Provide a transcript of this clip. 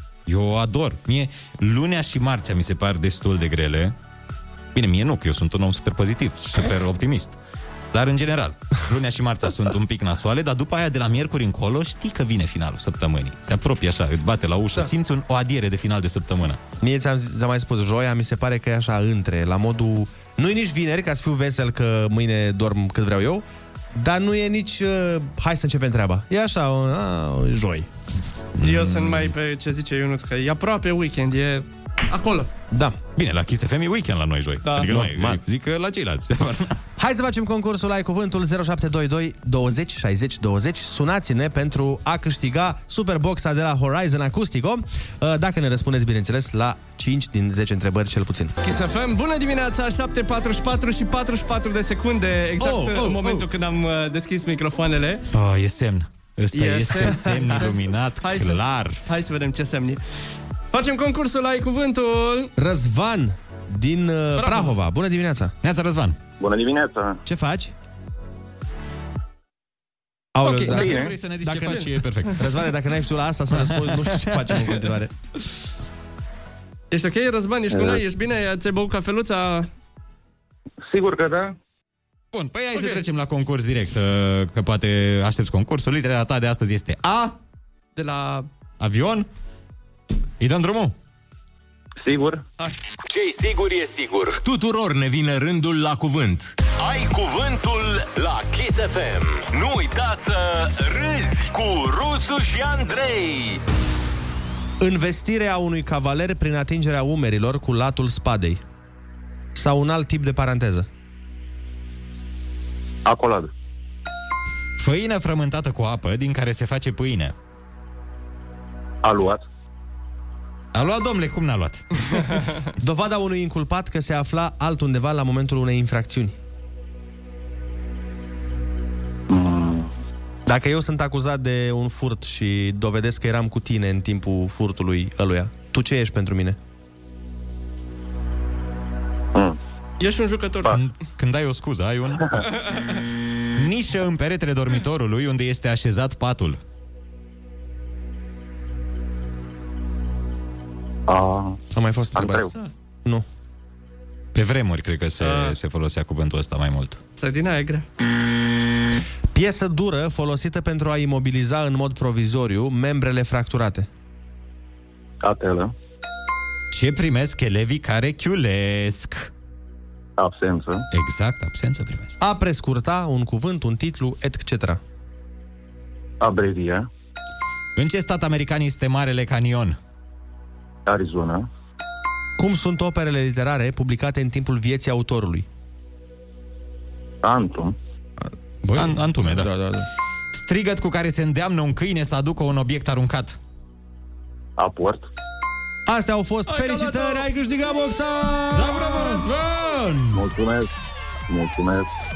Eu o ador. Mie, lunea și marțea mi se par destul de grele. Bine, mie nu, că eu sunt un om super pozitiv, super optimist. Dar în general, lunea și marțea sunt un pic nasoale, dar după aia de la miercuri încolo știi că vine finalul săptămânii. Se apropie așa, îți bate la ușă, da. simți un, o adiere de final de săptămână. Mie ți-am, zis- ți-am mai spus, joia mi se pare că e așa între, la modul... Nu-i nici vineri, ca să fiu vesel că mâine dorm cât vreau eu, dar nu e nici... Uh, hai să începem treaba. E așa, un, a, un joi. Eu sunt mai pe ce zice Ionuț, că e aproape weekend, e acolo. Da. Bine, la Kiss FM e weekend la noi joi. Da, adică Normal. Noi, zic că la ceilalți. Hai să facem concursul Ai Cuvântul 0722 20 60 20. Sunați-ne pentru a câștiga Superboxa de la Horizon Acoustico, uh, dacă ne răspundeți, bineînțeles, la 5 din 10 întrebări cel puțin. Kiss FM, bună dimineața, 744 și 44 de secunde, exact Oh, oh, oh, în momentul oh. când am uh, deschis microfoanele. Oh, e semn. Ăsta este, este semn iluminat, Hai clar. Să, hai să vedem ce semn e. Facem concursul, ai cuvântul. Răzvan din uh, Prahova. Bună dimineața! Neața Răzvan! Bună dimineața! Ce faci? Aoleu, Ok, dacă vrei să ne zici ce faci, e Păi. perfect. Răzvane, dacă n-ai știut la asta să răspunzi, nu știu ce facem în continuare. Ești ok, Răzvan? Ești cu Exact. noi? Ești bine? Ți-ai băut cafeluța? Sigur că da. Bun, păi hai okay. să trecem la concurs direct, uh, că poate aștepți concursul. Litera ta de astăzi este A. De la... Avion. Îi dăm drumul? Sigur. ce sigur e sigur. Tuturor ne vine rândul la cuvânt. Ai cuvântul la Kiss FM. Nu uita să râzi cu Rusu și Andrei. Învestirea unui cavaler prin atingerea umerilor cu latul spadei. Sau un alt tip de paranteză. Acoladă. Făină frământată cu apă din care se face pâine. A luat. A luat, domnule, cum n-a luat? Dovada unui inculpat că se afla altundeva la momentul unei infracțiuni. Dacă eu sunt acuzat de un furt și dovedesc că eram cu tine în timpul furtului ăluia, tu ce ești pentru mine? Ești un jucător. Când, când ai o scuză, ai un... Nișă în peretele dormitorului unde este așezat patul. A... A mai fost întrebarea asta? Nu. Pe vremuri, cred că se, Ah. se folosea cuvântul ăsta mai mult. Sădina e grea. Piesă dură folosită pentru a imobiliza în mod provizoriu membrele fracturate. Atelă. Ce primesc elevii care chiulesc? Absență. Exact, absență primesc. A prescurta un cuvânt, un titlu, etc. Abrevia. În ce stat american este Marele Canion? Arizona. Cum sunt operele literare publicate în timpul vieții autorului? Antum. Băi, An- antume, da. Da, da, da. Strigăt cu care se îndeamnă un câine să aducă un obiect aruncat. Aport. Astea au fost. Felicitări, ai câștigat boxa! Da, bravo, Răzvan! Mulțumesc. Mulțumesc.